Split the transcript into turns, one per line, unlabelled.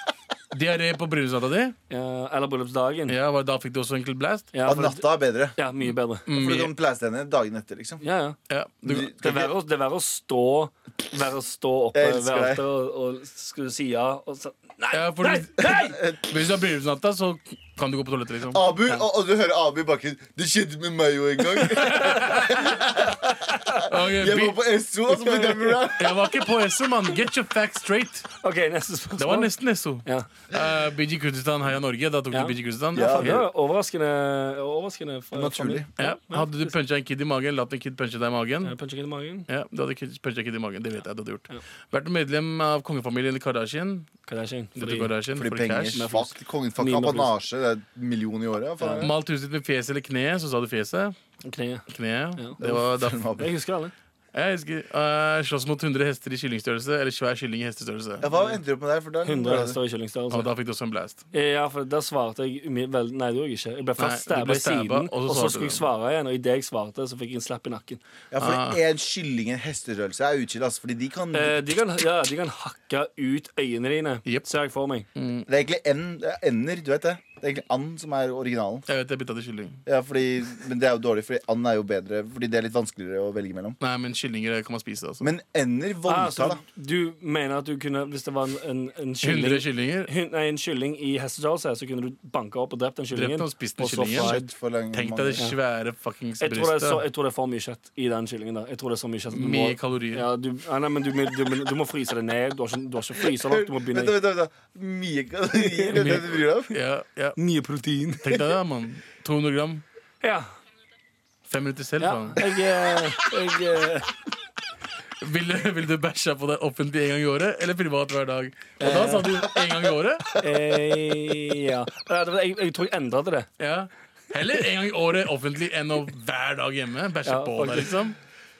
Diaré på bryllupsnatta di.
Ja, eller bryllupsdagen.
Ja, hva- da fikk du også enkel blast.
Ja,
At
for-
natta er bedre.
ja, mye bedre.
Mm.
For du kan plæse henne dagen etter, liksom.
Ja, ja.
Ja, du,
Det er verre å, det er verre å stå Verre å stå oppe
Jeg
ved
elsker deg.
alteret og, og skulle si ja, og så Nei!
ja, for
Nei!
hvis,
nei!
hvis du har bryllupsnatta, så kan du gå på toalettet, liksom.
Abu, og, og du hører Abu i bakgrunnen. Det skjedde med meg jo en gang.
Ok,
Ah, Jeg
vi-
var på SO, og så ble det bra.
jeg var ikke på SO, mann. Get your facts straight.
OK, neste spørsmål.
Det var nesten SO.
Ja.
Uh, BG Kurdistan, heia Norge. Da tok
Ja.
du BG Kurdistan.
Ja.
Det var overraskende, overraskende fra-
Naturlig.
fra
Ja. Hadde du puncha en kid i magen, latt en kid punche deg i magen?
min. Jeg puncher ikke i magen.
Ja, du hadde kid- puncha en kid i magen. Det vet jeg at du hadde gjort. Vært medlem av kongefamilien eller Kardashian.
Kardashian.
Dette
Fordi-
Kardashian
Fordi
for
penger
cash.
Fuck, kongen fuck
Mine
apanasje. Det er en million i året. Faen.
Malt huset ditt med fjeset eller kneet, så sa du fjeset.
Kneet.
Kneet. Det var da
Abu.
Jeg husker alle.
Jeg husker eh, Slåss mot 100 hester i kyllingstørrelse eller svær kylling i hestestørrelse.
Ja, Hva endte du opp med der? For der
100 hester i kyllingstørrelse.
Og da fikk du også en blast.
Eh, Ja, for da svarte jeg umi- vel, Nei, det gjorde jeg ikke. Jeg ble
Nei,
først
du ble
stabba i siden,
stabba, og
og
så svarte
så skulle jeg
du.
svare igjen. Og idet jeg svarte, så fikk jeg en slapp i nakken.
Ja, fordi en kylling i en hestestørrelse er utskilt, ass. Fordi de kan
Eh, de, kan, ja, de kan hakke ut øynene dine,
Jep.
ser jeg for meg.
Det er egentlig en, det er ender, du vet det. Det er egentlig and som er originalen.
Jeg vet jeg bytta til kylling.
Ja, fordi, men det er jo dårlig, fordi and er jo bedre Fordi det er litt vanskeligere å velge mellom.
Nei, men kyllinger kan man spise. altså
Men ender
Ah,
voldtar,
så
da.
du mener at du kunne, hvis det var en, en, en
100
kylling
kyllinger.
hun- Nei, en kylling i hestesals her, så kunne du banka opp og drept den kyllingen.
Drept og spist den
og så
kyllingen.
fra-
Shit, for lang-
Tenk deg det
mange-
svære fuckings
Jeg tror, det er så,
brystet.
jeg tror det er for mye kjøtt i den kyllingen. da Jeg tror det er så mye kjøtt at du
Mye
må-
kalorier.
Ja, du, ja, nei, men du, må- du, må- du må fryse det ned. Du har ikke, du har ikke fryser nok. Du må
Vent,
begynne
vent, vent. vent. Mye kalorier, det er det du bryr deg om?
Ja, ja.
Mye protein.
Tenk deg det, mann. 200 gram.
Ja.
Fem minutter selv,
ja.
faen.
Jeg, eh, jeg eh,
Vil, vil du bæsje på deg offentlig en gang i året, eller privat hver dag? Og da sa du en gang i året?
eh, Ja. Ja, det var- Jeg, jeg tror jeg endra til det.
Ja. Heller en gang i året offentlig enn å hver dag hjemme. Bæsje
Ja,
på deg,
faktisk.
liksom.